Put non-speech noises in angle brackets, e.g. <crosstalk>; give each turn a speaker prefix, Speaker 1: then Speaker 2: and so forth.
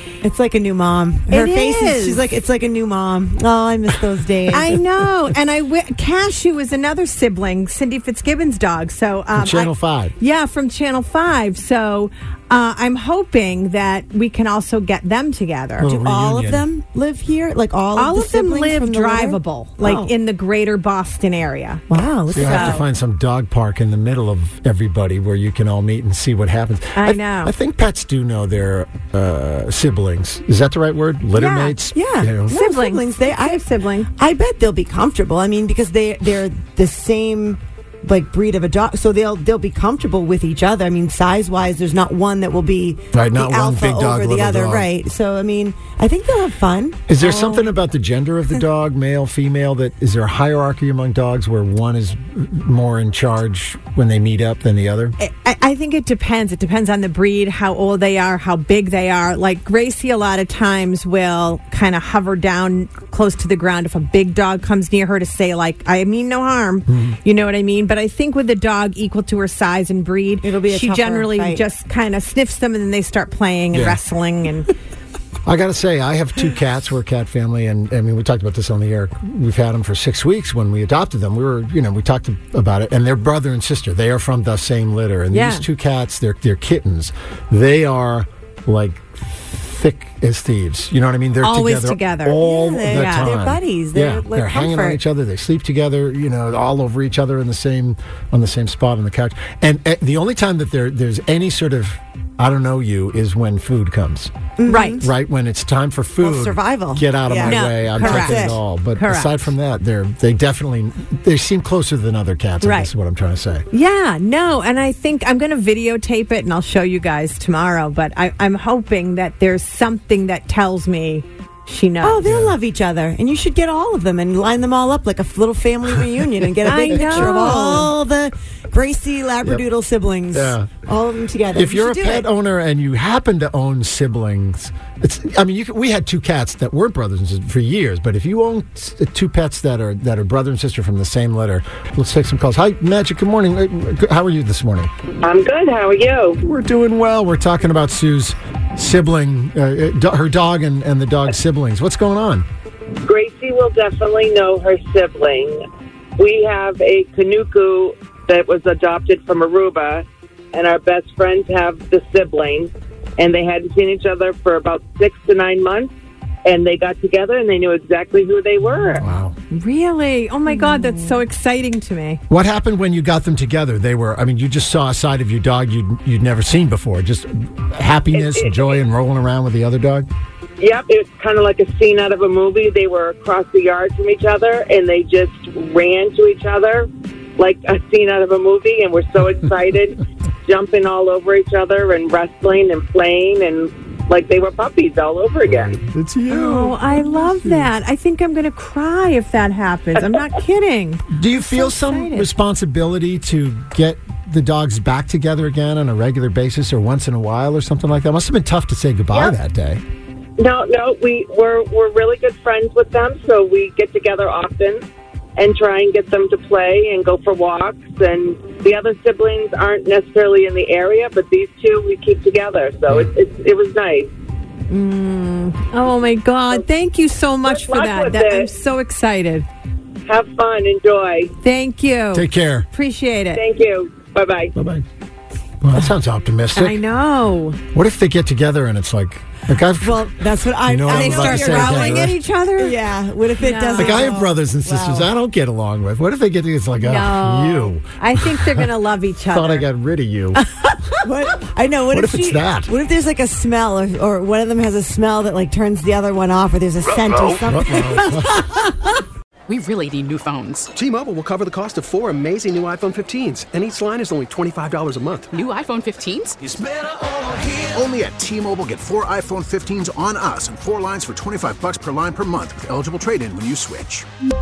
Speaker 1: It's like a new mom. Her
Speaker 2: It
Speaker 1: face is.
Speaker 2: is.
Speaker 1: She's like, it's like a new mom. Oh, I miss those
Speaker 2: <laughs>
Speaker 1: days.
Speaker 2: I know. And I, wi- Cashew was another sibling, Cindy Fitzgibbon's dog. So, um,
Speaker 3: Channel
Speaker 2: I-
Speaker 3: Five.
Speaker 2: Yeah, from Channel 5. So uh, I'm hoping that we can also get them together.
Speaker 1: Do all
Speaker 3: reunion.
Speaker 1: of them live here? Like all,
Speaker 2: All
Speaker 1: of, the
Speaker 2: of them
Speaker 1: siblings
Speaker 2: live
Speaker 1: from the litter?
Speaker 2: drivable, like
Speaker 1: Oh.
Speaker 2: in the greater Boston area.
Speaker 1: Wow, look
Speaker 3: You
Speaker 1: at
Speaker 3: have
Speaker 1: that.
Speaker 3: to find some dog park in the middle of everybody where you can all meet and see what happens.
Speaker 2: I
Speaker 3: th-
Speaker 2: know.
Speaker 3: I think pets do know their uh, siblings. Is that the right word? Litter
Speaker 2: Yeah,
Speaker 3: mates.
Speaker 1: yeah.
Speaker 3: You know.
Speaker 1: No,
Speaker 2: Siblings.
Speaker 1: siblings, they- I-
Speaker 2: have sibling.
Speaker 1: I bet they'll be comfortable. I mean, because they they're the same like breed of a dog, so they'll they'll be comfortable with each other. I mean, size wise, there's not one that will be
Speaker 3: Right, not
Speaker 1: the
Speaker 3: one
Speaker 1: alpha
Speaker 3: big dog,
Speaker 1: over the
Speaker 3: little
Speaker 1: other,
Speaker 3: dog.
Speaker 1: right? So, I mean, I think they'll have fun.
Speaker 3: Is there
Speaker 2: oh.
Speaker 3: something about the gender of the dog, male, female? That is there a hierarchy among dogs where one is more in charge when they meet up than the other?
Speaker 2: I, I think it depends. It depends on the breed, how old they are, how big they are. Like Gracie, a lot of times will kind of hover down close to the ground if a big dog comes near her to say, like, I mean no harm.
Speaker 1: Mm-hmm.
Speaker 2: You know what I mean? But I think with a dog equal to her size and breed,
Speaker 1: It'll be a
Speaker 2: she
Speaker 1: tougher
Speaker 2: generally
Speaker 1: fight.
Speaker 2: just kind of sniffs them and then they start playing and
Speaker 3: Yeah.
Speaker 1: <laughs>
Speaker 2: wrestling and.
Speaker 1: Mm-hmm.
Speaker 3: I gotta say, I have two cats. We're a cat family, and I mean, we talked about this on the air. We've had them for six weeks. When we adopted them, we were, you know, we talked about it. And they're brother and sister. They are from the same litter. And
Speaker 2: Yeah.
Speaker 3: these two cats, they're they're kittens. They are like thick as thieves. You know what I mean? They're
Speaker 2: Always
Speaker 3: together,
Speaker 2: together.
Speaker 3: all
Speaker 1: Yeah, they-
Speaker 3: the
Speaker 2: yeah,
Speaker 3: time.
Speaker 1: they're buddies. They're
Speaker 3: yeah,
Speaker 1: like
Speaker 3: they're hanging on
Speaker 1: comfort.
Speaker 3: each other. They sleep together. You know, all over each other in the same on the same spot on the couch. And eh, the only time that there there's any sort of I don't know you is when food comes
Speaker 2: Right.
Speaker 3: right when it's time for food
Speaker 1: survival.
Speaker 3: get out of
Speaker 1: Yeah.
Speaker 3: my
Speaker 2: No,
Speaker 3: way i'm
Speaker 2: correct.
Speaker 3: taking it all but
Speaker 2: Correct.
Speaker 3: aside from that they're they definitely they seem closer than other cats I
Speaker 2: Right.
Speaker 3: guess is what i'm trying to say
Speaker 2: Yeah, no, and I think I'm going to videotape it and I'll show you guys tomorrow. But I, I'm hoping that there's something that tells me she knows.
Speaker 1: Oh, they'll love each other, and you should get all of them and line them all up like a f- little
Speaker 3: <laughs>
Speaker 1: family reunion and get a
Speaker 2: I
Speaker 1: big picture of
Speaker 2: know.
Speaker 1: all the Gracie Labradoodle siblings,
Speaker 3: Yeah.
Speaker 1: all of them together.
Speaker 3: if
Speaker 1: You
Speaker 3: you're a
Speaker 1: should do
Speaker 3: pet
Speaker 1: it.
Speaker 3: owner and you happen to own siblings it's i mean you can, we had two cats that weren't brothers and sisters for years but if you own s- uh, two pets that are that are brother and sister from the same litter let's take some calls hi magic good morning Uh, how are you this morning
Speaker 4: I'm good. How are you?
Speaker 3: We're doing well. We're talking about Sue's sibling, uh, uh, do- her dog, and, and the dog's siblings. What's going on?
Speaker 4: Gracie will definitely know her sibling. We have a Kanuku that was adopted from Aruba, and our best friends have the sibling, and they hadn't seen each other for about six to nine months, and they got together and they knew exactly who they were.
Speaker 3: Wow.
Speaker 2: really? Oh my God, that's so exciting to me.
Speaker 3: What happened when you got them together? They were, I mean, you just saw a side of your dog you'd, you'd never seen before. Just happiness and joy and rolling around with the other dog.
Speaker 4: Yep, it was kind of like a scene out of a movie. They were across the yard from each other, and they just ran to each other like a scene out of a movie, and were so excited, jumping all over each other and wrestling and playing and like they were puppies all over again.
Speaker 3: It's you.
Speaker 2: Oh, I love that. I think I'm going to cry if that happens. I'm not kidding.
Speaker 3: Do you feel
Speaker 2: so
Speaker 3: some
Speaker 2: excited.
Speaker 3: responsibility to get the dogs back together again on a regular basis or once in a while or something like that? Must have been tough to say goodbye
Speaker 4: Yeah.
Speaker 3: that day.
Speaker 4: No, no, we we're we're really good friends with them, so we get together often and try and get them to play and go for walks. And the other siblings aren't necessarily in the area, but these two we keep together, so it it, it was nice.
Speaker 2: Oh my God. Thank you so much for
Speaker 4: luck
Speaker 2: that.
Speaker 4: with
Speaker 2: that I'm
Speaker 4: it.
Speaker 2: so excited.
Speaker 4: Have fun, enjoy.
Speaker 2: Thank you.
Speaker 3: Take care.
Speaker 2: Appreciate it.
Speaker 4: Thank you. Bye bye.
Speaker 3: Bye bye. Well, that sounds optimistic.
Speaker 2: I know.
Speaker 3: What if they get together and it's like, like I've,
Speaker 1: Well, that's what I.
Speaker 3: You know
Speaker 1: I
Speaker 3: what I'm
Speaker 2: They
Speaker 3: about
Speaker 2: start
Speaker 3: to say
Speaker 2: growling
Speaker 3: that,
Speaker 2: at
Speaker 3: right?
Speaker 2: each other.
Speaker 1: Yeah. What if it
Speaker 2: No.
Speaker 1: doesn't?
Speaker 3: like I have
Speaker 1: go?
Speaker 3: brothers and sisters
Speaker 1: Wow.
Speaker 3: I don't get along with. What if they get together? It's like, oh,
Speaker 2: No.
Speaker 3: you
Speaker 2: I think they're going to love each
Speaker 3: <laughs>
Speaker 2: other.
Speaker 3: thought I got rid of
Speaker 2: <laughs>
Speaker 3: you.
Speaker 1: What, I know. What,
Speaker 3: What if it's
Speaker 1: she-
Speaker 3: that?
Speaker 1: What if there's like a smell, or, or one of them has a smell that like turns the other one off, or there's a scent or something?
Speaker 5: We really need new phones.
Speaker 6: T-Mobile will cover the cost of four amazing new iPhone 15s, and each line is only $25 a month.
Speaker 5: New iPhone 15s?
Speaker 7: Only at T-Mobile, get four iPhone 15s on us and four lines for 25 bucks per line per month with eligible trade-in when you switch.